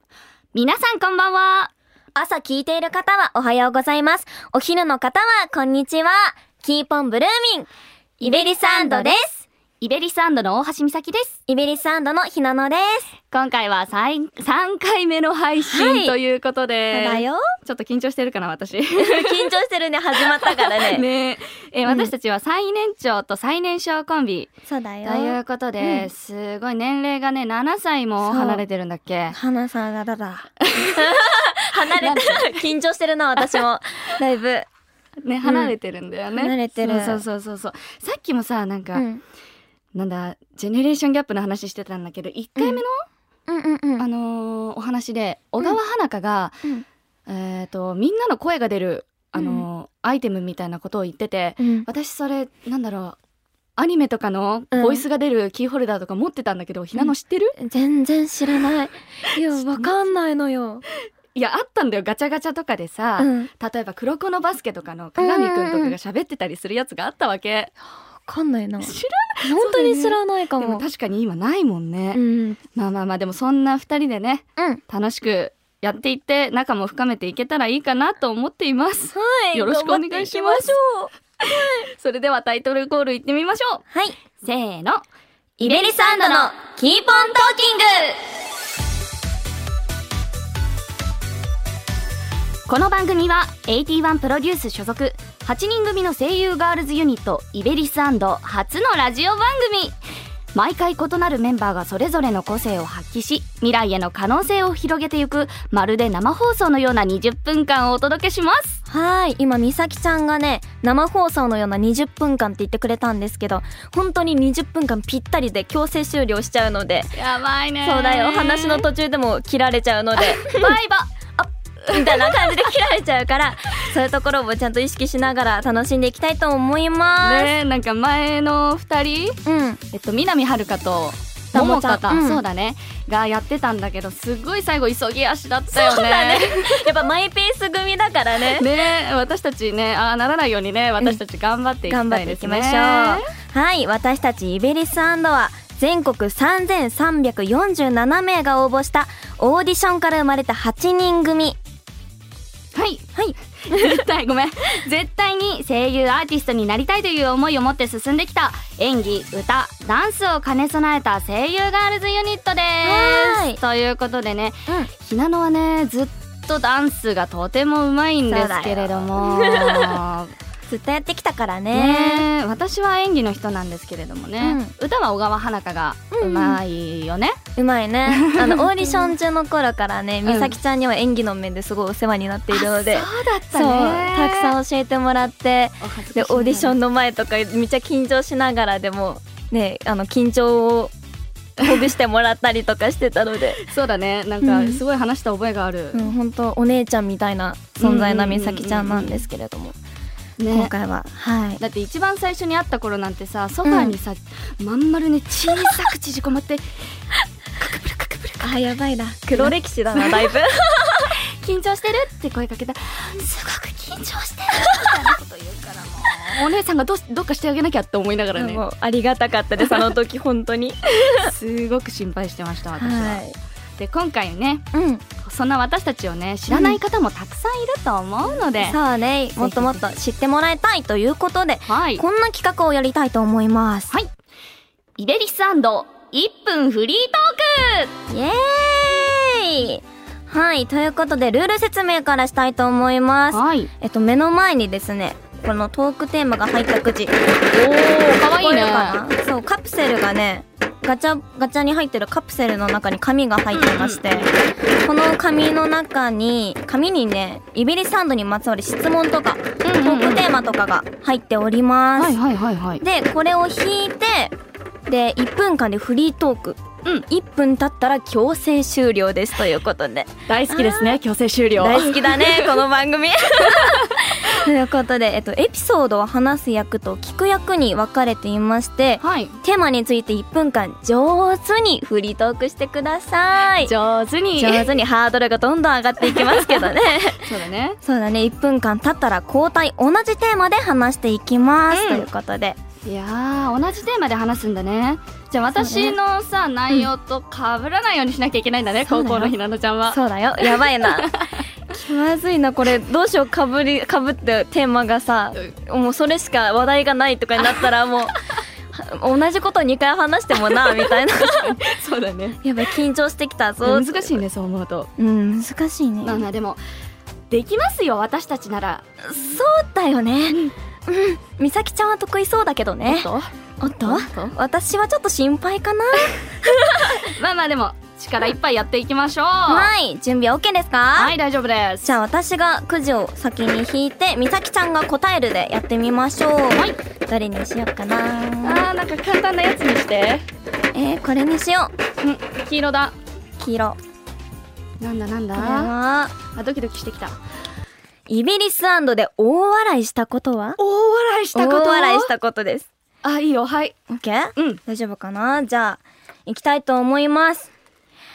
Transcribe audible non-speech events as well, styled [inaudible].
皆さんこんばんは。朝聞いている方はおはようございます。お昼の方はこんにちは。キーポンブルーミン。イベリサンドです。イベリスの大橋美咲です。イベリサンドのひなのです。今回は三三回目の配はい信ということで、だよ。ちょっと緊張してるかな私。緊張してるね、始まったから [laughs] [laughs] ね。ねえ、えうん私たちは最年長と最年少コンビそうだとよ。いうことで、うんすごい年齢がね7歳も離れてるんだっけ。花さんがだだ。離れて、緊張してるな、私も。だいぶ。ね離れてるんだよね。離れてるそうそうそうそう。さっきもさなんか、うん。なんだジェネレーションギャップの話してたんだけど1回目の、うんうんうん。あのーお話で小川花香が、うんえっ、とみんなの声が出るあのーアイテムみたいなことを言ってて。うん私それなんだろうアニメとかのうんボイスが出るキーホルダーとか持ってたんだけど、ひなの知ってる全然知らない。いや、わかんないのよ。いやあったんだよガチャガチャとかでさ、うん。わ例えば「黒子のバスケ」とかの鏡くんとうんうんかうんが喋ってたりするやつがあったわけ、かんないな。知本当に知らないからでもも。確かに今ないもんね、うん。まあまあまあでもそんな2人でねうん。楽しくやっていって仲も深めていけたらいいかなと思っていますはい。よろしくお願いします頑張っていきましょうそれではタイトルコールいってみましょうはい。せーのイベリサンドのキーポントーキングこの番組は81プロデュース所属8人組の声優ガールズユニットイベリス初のラジオ番組毎回異なるメンバーがそれぞれの個性を発揮し未来への可能性を広げていくまるで生放送のような20分間をお届けしますはい。今、みさきちゃんがね、生放送のような20分間って言ってくれたんですけど、本当に20分間ぴったりで強制終了しちゃうので、やばいねそうだよ、話の途中でも切られちゃうの [laughs] で、バイバイみたいな感じで切られちゃうから、そういうところもちゃんと意識しながら楽しんでいきたいと思います。ねえなんか前の2人うん。えっと南遥ともも桃ちゃん香か、うんそうだねがやってたんだけどすごい最後急ぎ足だったよねそうだね。やっぱマイペース組だからね。 [laughs] ね私たちねああならないようにね私たち頑張っていき頑た張っいてでいすきね、ましょう。はい、私たちイベリスは全国3347名が応募したオーディションから生まれた8人組。はいはい。絶対ごめん絶対に声優アーティストになりたいという思いを持って進んできた演技歌ダンスを兼ね備えた声優ガールズユニットではいすということでねうん。ひなのはねずっとダンスがとてもうまいんですけれどもずっとやってきたからね。ね私は演技の人なんですけれどもね、歌は小川花香がうまいよね、うまい [laughs] ね。あの、オーディション中の頃からね、うんみさきちゃんには演技の面ですごいお世話になっているのであ。そうだっそたう。ねたくさんん教えてもらって。で、オーディションンの前とかめっちゃ緊張しながらでも、ね、あの、緊張をほぐしてもらったりとかしてたので。そうだねなんうんかすごい話した覚えがある、うん、本当お姉ちゃんみたいな存在なうんうんう美んうん咲ちゃんなんですけれども、今ね回ははいだって一番最初に会った頃なんてさソファーにさ、まん丸ね小さく縮こまってあやばいな黒歴史だなだいぶ緊張してるって声かけたすごく緊張してるみたいなこと言うからもうお姉さんがどうしどっかしてあげなきゃって思いながらね [laughs] もうありがたかったですあの時本当にすごく心配してました私は、 [laughs] はで今回ねい、うん、そんな私たちをね知らない方もたくさんいると思うので、そうねもっともっと知ってもらいたいということではいこんな企画をやりたいと思いますはいイベリス &1 分フリートークイエーイはいということでルール説明からしたいと思いますはいえっと目の前にですねこのトークテーマが入ったくじおーかわいいね聞こえるかなそうカプセルがねガチャガチャに入ってるカプセルの中に紙が入ってまして、この紙の中に紙にねイベリサンドにまつわる質問とか、うんうんトークテーマとかが入っております、はいはいはいはいでこれを引いてで1分間でフリートーク、うん1分経ったら強制終了ですということで大好きですね強制終了大好きだね [laughs] この番組ということで、えっと、エピソードを話す役と聞く役に分かれていましてはいテーマについて1分間上手にフリートークしてください上手に上手にハードルがどんどん上がっていきますけど [laughs] ねそうだねそうだね1分間経ったら交代同じテーマで話していきます、うんということでいやー同じテーマで話すんだねじゃあ私のさ、内容と被らないようにしなきゃいけないんだね、そう高校だよのひなのちゃんはそうだよやばいな [laughs] 気まずいなこれどうしようかぶりかぶってテーマがさもうそれしか話題がないとかにな [laughs] ったらもうは同じこと2回話してもなみたいなそうだね [laughs] やばい緊張してきたぞ難しいねそう思うとうん難しいねまあまあでもできますよ私たちならそうだよねうん美咲ちゃんは得意そうだけどねとおっと私はちょっと心配かなまあまあでも力いっぱいやっていきましょうははい準備は OK ですかはい大丈夫ですじゃあ私がくじを先に引いて美咲ちゃんが答えるでやってみましょう、はいどれにしようかなあーなんか簡単なやつにしてえー、これにしようん黄色だう黄色こなんだなんだれはあドキドキしてきたイビリスで大笑いしたことは大笑いしたこと大笑いしたことですあいいよはい OK? うん大丈夫かなじゃあ行きたいと思います